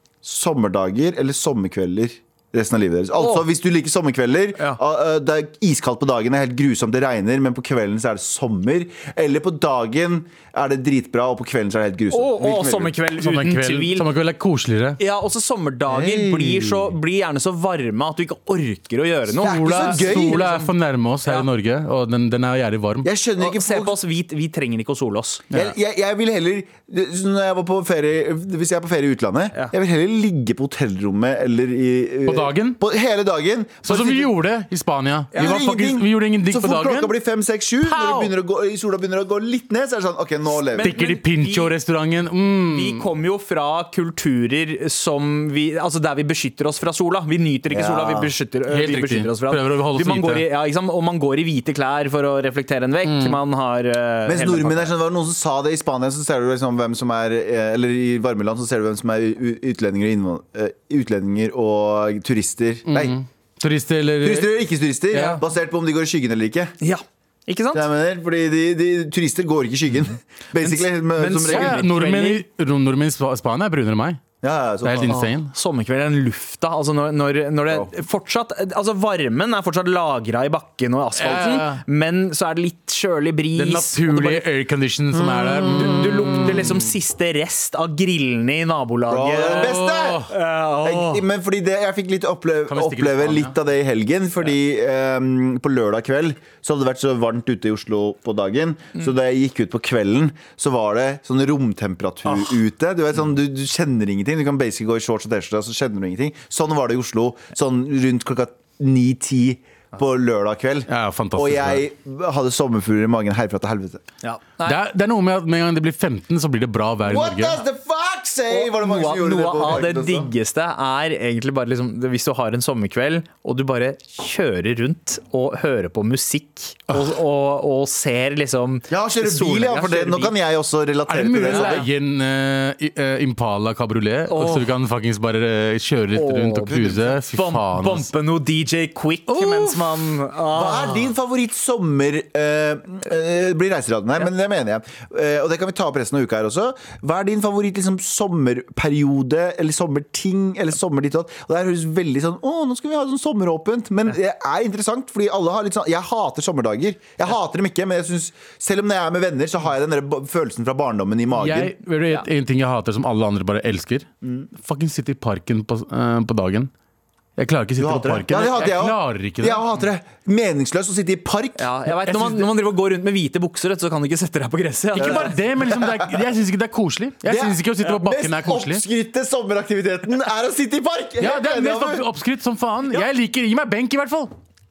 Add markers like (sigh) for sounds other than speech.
sommerdager eller sommerkvelder resten av livet deres. Altså. Hvis du liker sommerkvelder, Ja. uh, det er iskaldt på dagen, det er helt grusomt, det regner, men på kvelden så er det sommer. Eller på dagen er det dritbra, og på kvelden så er det helt grusomt. Og, og sommerkveld, uten Sommerkveld, tvil. sommerkveld er koseligere. Ja, også sommerdager Hey. blir, så, blir gjerne så varme at du ikke orker å gjøre noe. Det er ikke Sola, så gøy, sola er liksom. for nærme oss her Ja. i Norge, og den, den er jævlig varm. Jeg skjønner Og folk... se på oss, vi, vi trenger ikke å sole oss. Jeg, jeg, jeg vil heller Når jeg var på ferie Hvis jeg er på ferie i utlandet Ja. Jeg vil heller ligge på hotellrommet Eller i På dagen? På hele dagen Sånn som vi gjorde i Spania. Vi, var faktisk, vi gjorde ingenting Så på fort klokka blir 5-6-7 Når det begynner å gå, sola begynner å gå litt ned Så er det sånn, ok, nå lever vi Stikker vi- Pincho-restauranten. Mm. Vi kommer jo fra kulturer som vi Altså der vi beskytter oss fra sola. Vi nyter ikke Ja. sola, vi beskytter, øh, Helt vi beskytter oss fra Prøver å holde oss man hvite. i, ja, liksom. Og man går i hvite klær for å reflektere en vekk. Man har øh, Mens nordmenn er sånn, var det noen som sa det I Spania så ser du liksom hvem som er eh, Eller i varmeland så ser du hvem som er utlendinger og, innvand- eh, utlendinger og turister Nei, Turister eller turister eller ikke-turister Ja. Basert på om de går i skyggen eller ikke Ja, ikke sant? Det jeg mener, fordi de, de, turister går ikke i skyggen (laughs) Basically, men som så- ja, regel nordmenn, i, nordmenn i Spa- Spania er brunere enn meg. ja, ja, så Det er helt faen. insane. Sommerkvelden, lufta altså når, når, når det fortsatt Altså Varmen er fortsatt lagra i bakken og asfalten, Ja, ja. men så er det litt kjølig bris. Den og det naturlige bare- aircondition som er der. du, du lukter liksom siste rest av grillene i er nabolaget. det beste! Jeg, men fordi det, jeg fikk litt oppleve, oppleve litt litt av det i helgen. Fordi um, på lørdag kveld så hadde det vært så varmt ute i Oslo på dagen. Så da jeg gikk ut på kvelden, så var det sånn romtemperatur ute. Du, vet, sånn, du, du kjenner ingenting. Du kan basically gå i shorts og T-skjorte, og så kjenner du ingenting. Sånn var det i Oslo. Sånn rundt klokka ni-ti på lørdag kveld. Ja, og jeg hadde sommerfugler i magen herfra til helvete. Ja. Det er, det er noe med at med en gang det blir 15, så blir det bra vær i What Norge. does the fuck say? Var det mange Noe, som gjorde noe det på av det også? diggeste er egentlig bare liksom Hvis du har en sommerkveld, og du bare kjører rundt og hører på musikk og, og, og ser liksom Ja, kjøre bil, ja. For det, nå kan jeg også relatere relatere det til mulig det. å leie en uh, Impala kabriolet, oh. så du kan fuckings bare eh, kjøre litt rundt og cruise? Fy faen. Bompe noe DJ Quick mens man Hva ah. er din favoritt-sommer uh, Det blir reiseradioen her, men det mener jeg. Uh, og det kan vi ta opp resten av uka her også. Hva er din favoritt liksom, sommerperiode, eller sommerting, eller sommer ditt og datt? Og det her høres veldig sånn Å, nå skal vi ha sånn sommeråpent. Men det er interessant, fordi alle har litt sånn Jeg hater sommerdager. Jeg hater dem ikke, men jeg synes, selv om jeg er med venner, så har jeg den der følelsen fra barndommen i magen. Jeg, vet du, en, ting jeg hater som alle andre bare elsker. Mm. Fucking sitte i parken på, eh, på dagen. Jeg klarer ikke å sitte på parken. Ja, jeg jeg klarer ikke det. Jeg hater det. Meningsløst å sitte i park. ja, jeg vet, Jeg når, man, når man driver og går rundt med hvite bukser, så kan du ikke sette deg på gresset. Ikke bare det, men liksom det er, (laughs) jeg syns ikke det er koselig. Jeg Det er- ikke å sitte på bakken er koselig Mest oppskrytte sommeraktiviteten er å sitte i park! Ja, det er mest oppskrytt som faen. Jeg liker Gi meg benk, i hvert fall.